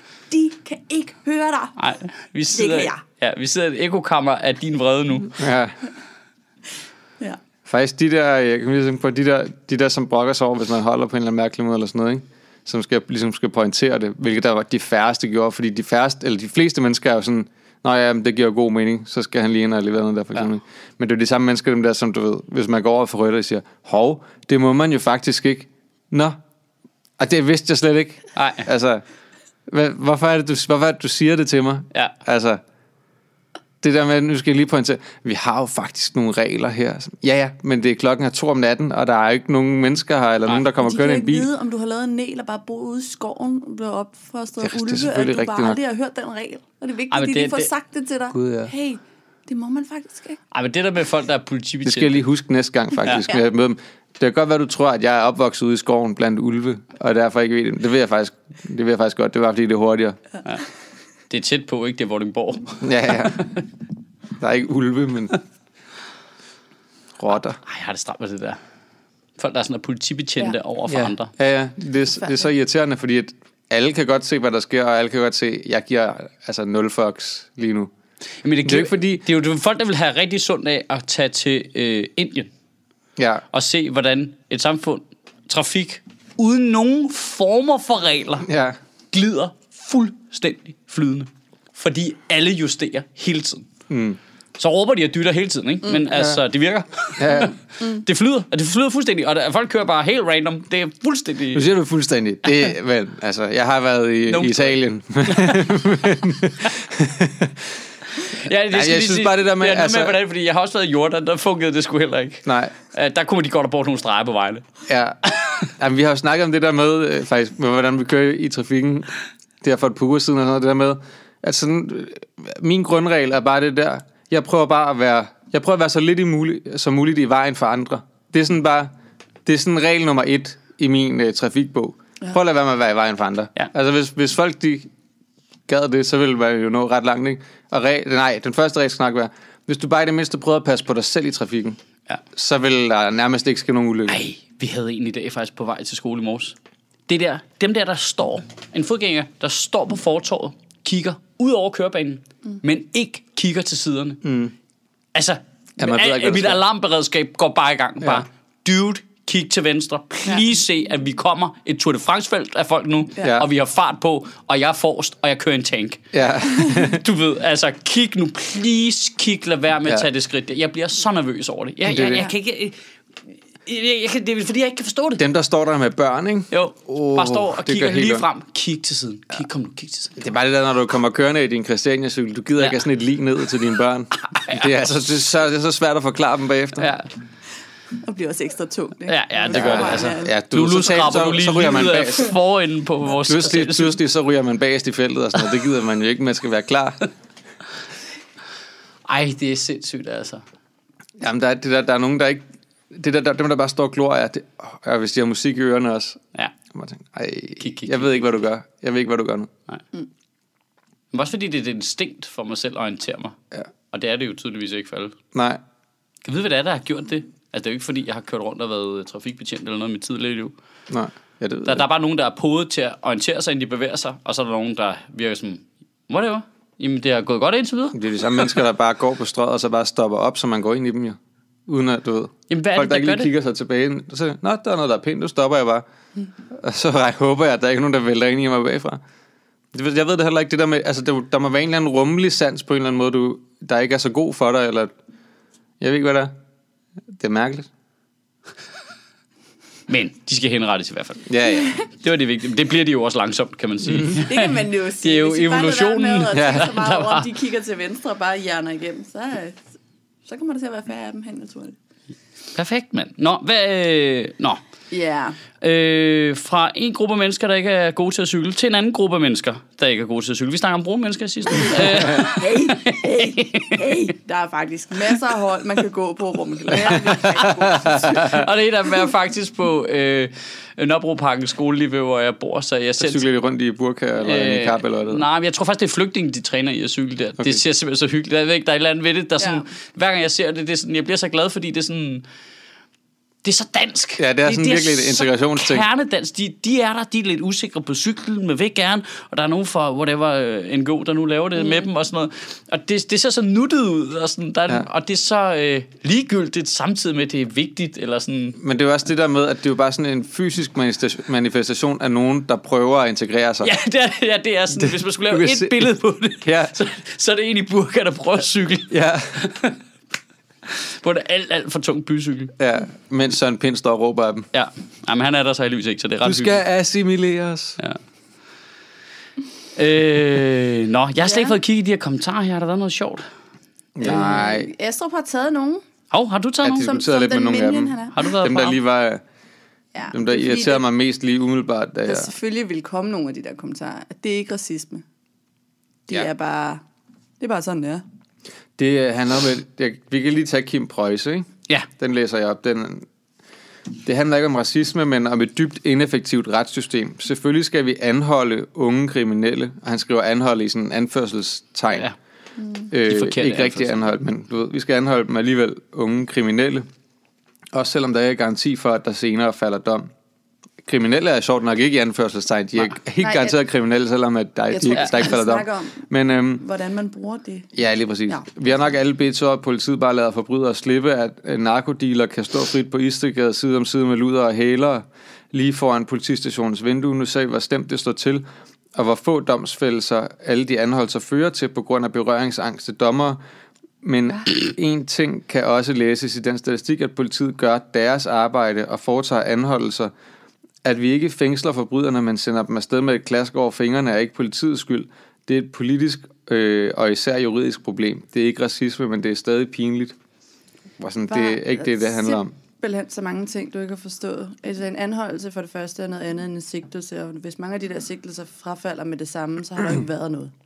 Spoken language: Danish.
De kan ikke høre dig. Nej, vi sidder, kan jeg. Ja, vi sidder i et ekokammer af din vrede nu. Ja. Faktisk de der, jeg kan lige tænke på, de der, de der, som brokker sig over, hvis man holder på en eller anden mærkelig måde eller sådan noget, ikke? som skal, ligesom skal pointere det, hvilket der var de færreste gjorde, fordi de færreste, eller de fleste mennesker er jo sådan, Nå ja, men det giver god mening, så skal han lige ind og levere noget der, for eksempel. Ja. Men det er de samme mennesker, dem der, som du ved, hvis man går over for rødt og siger, hov, det må man jo faktisk ikke. Nå, og det vidste jeg slet ikke. Nej. Altså, hvad, hvorfor, er det, du, hvorfor er det, du siger det til mig? Ja. Altså, det der med, nu skal jeg lige pointere, vi har jo faktisk nogle regler her. Ja, ja, men det er klokken er to om natten, og der er ikke nogen mennesker her, eller Nej. nogen, der kommer de kørende i en bil. vide, om du har lavet en næl og bare boet ude i skoven og blevet opfostret Det af det er ulve, at du bare nok. aldrig har hørt den regel. Og det er vigtigt, Ej, at men de det- lige får det- sagt det til dig. Gud, ja. Hey, det må man faktisk ikke. Ej, men det der med folk, der er Det politibetjente. skal jeg lige huske næste gang, faktisk, Ja. ja. møder dem. Det kan godt være, du tror, at jeg er opvokset ude i skoven blandt ulve, og derfor ikke ved det. Det ved jeg faktisk, det ved jeg faktisk godt. Det var, fordi det er hurtigere. Det er tæt på, ikke? Det er Vordingborg. Ja, ja. Der er ikke ulve, men rotter. Ej, jeg har det stramt med det der. Folk, der er sådan er politibetjente ja. Over for ja. andre. Ja, ja. Det, er, det er så irriterende, fordi at alle kan godt se, hvad der sker, og alle kan godt se, at jeg giver altså nul fucks lige nu. Jamen, det, Det er ikke fordi- Det er jo det er jo folk, der vil have rigtig sundt af at tage til øh, Indien Ja, og se, hvordan et samfund, trafik, uden nogen former for regler, ja. glider fuldstændig flydende. Fordi alle justerer hele tiden. Mm. Så råber de og dytter hele tiden, ikke? Men altså, det virker. ja. det flyder, og det flyder fuldstændig, og der, folk kører bare helt random. Det er fuldstændig... Nu siger du fuldstændig. Det, men, altså, jeg har været i, Nope. i Italien. Ja, det jeg skal lige synes sige- bare det der med, Det er altså, med, hvordan, fordi jeg har også været i Jordan, der fungerede det sgu heller ikke. Nej, Uh, der kunne de godt have brugt nogle streger på vejene. Ja. Jamen, vi har jo snakket om det der med, øh, faktisk, med hvordan vi kører i trafikken, det her for et par uger siden, og noget, det der med, at sådan, øh, min grundregel er bare det der, jeg prøver bare at være, jeg prøver at være så lidt i mulig, som muligt i vejen for andre. Det er sådan bare, det er sådan regel nummer et i min øh, trafikbog. Prøv at lade være med at være i vejen for andre. Ja. Altså, hvis, hvis folk, de gad det, så ville man jo nå ret langt, ikke? Og re- nej, den første regel skal nok være, hvis du bare i det mindste prøver at passe på dig selv i trafikken, Ja. så vil der nærmest ikke ske nogen ulykke. Ej, vi havde en i dag faktisk på vej til skole i morges. Det der, dem der, der står, en fodgænger, der står på fortorvet, kigger ud over kørebanen, mm. men ikke kigger til siderne. Mm. Altså, Ja, man ved ikke, mit alarmberedskab går bare i gang. Ja. Bare, dude, kig til venstre. Please se, at vi kommer et Tour de France-felt af folk nu, Ja. og vi har fart på, og jeg er forrest, og jeg kører en tank. Ja. Du ved, altså, kig nu, please, kig, lad være med at Ja. tage det skridt. Jeg bliver så nervøs over det. Jeg, Det jeg, det. jeg kan ikke... Jeg, jeg kan, det er fordi, jeg ikke kan forstå det. Dem, der står der med børn, ikke? Jo, Åh, bare står og kigger lige frem. Kig til siden. Kig, kom nu, kig til siden. Det er bare det der, når du kommer kørende i din Christiania-cykel. Du gider Ja. ikke have sådan et lig ned til dine børn. Det er, altså, det, er så, det er så svært at forklare dem bagefter. Ja, Og bliver også ekstra tungt. ikke? ja, ja det gør det. Altså. Ja, Du, nu så, så, du så, lige så ryger man bag. forenden på vores... Pludselig, pludselig så ryger man bagest i feltet og sådan noget. Det gider man jo ikke. Man skal være klar. Ej, det er sindssygt, altså. Jamen, der er, det der, der er nogen, der ikke... Det der, dem, der bare står og glor af, det, og hvis de har musik i ørerne også. Ja. Man tænker, ej, Kig, kig, jeg ved ikke, hvad du gør. Jeg ved ikke, hvad du gør nu. Nej. Men også fordi det er et instinkt for mig selv at orientere mig. Ja. Og det er det jo tydeligvis ikke for alle. Nej. Kan du vide, hvad det er, der har gjort det? Altså, det er jo ikke fordi, jeg har kørt rundt og været trafikbetjent eller noget i mit tidligere liv. Nej. Ja, det ved Der, jeg der er bare nogen, der er podet til at orientere sig, inden de bevæger sig. Og så er der nogen, der virker som, whatever. Jamen, det har gået godt indtil videre. Det er de samme mennesker, der bare går på strøget, og så bare stopper op, så man går ind i dem jo. Uden at, du ved... Jamen, hvad er folk, det, der der ikke lige det? kigger sig tilbage. Så siger, jeg, Nå, der er noget, der er pænt, nu stopper jeg bare. Og så ej, håber jeg, at der ikke er nogen, der vælter ind i mig bagfra. Jeg ved det heller ikke, det der med... Altså, der, der må være en eller anden rummelig sans på en eller anden måde, du, der ikke er så god for dig, eller... Jeg ved ikke, hvad det er. Det er mærkeligt. Men de skal henrettes i hvert fald. Ja, ja. Det var det vigtige. Det bliver de jo også langsomt, kan man sige. Det kan man jo sige. Det er jo Hvis bare evolutionen. være med Ja, så meget der var- om de kigger til venstre og bare hjerner igennem, så, så kommer der til at være færre af dem hen naturligt. Perfekt, mand. Nå, hvad, øh, nå. Ja. Øh, fra en gruppe mennesker, der ikke er gode til at cykle, til en anden gruppe mennesker, der ikke er gode til at cykle. Vi snakker om brune mennesker sidste uge. Hey, hey, hey. Der er faktisk masser af hold, man kan gå på, hvor man kan lære og det af dem er faktisk på øh, Nørrebroparken skole, lige ved, hvor jeg bor. Så jeg selv, cykler de rundt i burka eller øh, i kap eller hedder. Nej, men jeg tror faktisk, det er flygtninge, de træner i at cykle der. Okay. Det ser simpelthen så hyggeligt. Jeg ved ikke, der er et eller andet ved det, der sådan, Ja. hver gang jeg ser det, det er sådan, jeg bliver så glad, fordi det er sådan, det er så dansk. Ja, det er sådan virkelig et integrationsting. Kernedansk. De, de er der, de er lidt usikre på cyklen, men vil gerne. Og der er nogen fra whatever øh, NGO, der nu laver det mm. med dem og sådan noget. Og det, det ser så nuttet ud, og, sådan, der er, Ja. og det er så øh, ligegyldigt samtidig med, at det er vigtigt. Eller sådan. Men det er jo også det der med, at det er jo bare sådan en fysisk manifestation- af nogen, der prøver at integrere sig. Ja, det er, ja, det er sådan, det, hvis man skulle lave et se- billede på det, Ja. så, så er det en i burka, der prøver at cykle Ja, på en alt, alt for tung bycykel. ja. Mens Søren Pind står og råber af dem. Ja, Jamen, han er der så heldigvis ikke, så det er ret Du skal assimileres. Ja. Øh, nå, jeg har slet ikke Ja. fået kigget i de her kommentarer her. Har der været noget sjovt? Nej. Astrup har taget nogen, Hov, har du taget Ja, nogen? diskuterede lidt med den nogle af minion, dem. han er. Har du været Dem, der lige var... Ja, Dem, der det er fordi, irriterede mig mest lige umiddelbart, da Der jeg... selvfølgelig vil komme nogle af de der kommentarer. At det er ikke racisme. Det Ja. er bare... Det er bare sådan, det er. Det øh, handler om... et- Jeg, vi kan lige tage Kim Preusse, ikke? Ja, Den læser jeg op. Den, det handler ikke om racisme, men om et dybt ineffektivt retssystem. Selvfølgelig skal vi anholde unge kriminelle, og han skriver anholde i sådan en anførselstegn. Ja. Øh, De forkerte ikke rigtig anholdt, men du ved, vi skal anholde dem alligevel unge kriminelle. Også selvom der ikke er garanti for, at der senere falder dom. Kriminelle er sjovt nok ikke i anførselstegn. De er Nej. helt Nej, garanteret kriminelle, selvom at der, Jeg de, tror, ikke- der ikke falder dom. om- Men øhm, Hvordan man bruger det. Ja, lige præcis. Ja. Vi har nok alle bedt så, at politiet bare lader forbrydere slippe, at øh, narkodealer kan stå frit på Istegade side om side med luder og hæler lige foran politistationens vindue. Nu ser hvor stemt det står til, og hvor få domsfældelser alle de anholdelser fører til på grund af berøringsangste dommer. Men en ting kan også læses i den statistik, at politiet gør deres arbejde og foretager anholdelser. At vi ikke fængsler forbryderne, men sender dem afsted med et klask over fingrene, er ikke politiets skyld. Det er et politisk øh, og især juridisk problem. Det er ikke racisme, men det er stadig pinligt. Hvor sådan, det er ikke det, det handler om. Simpelthen så mange ting, du ikke har forstået. Altså en anholdelse for det første er noget andet end en sigtelse, og hvis mange af de der sigtelser frafalder med det samme, så har der ikke været noget.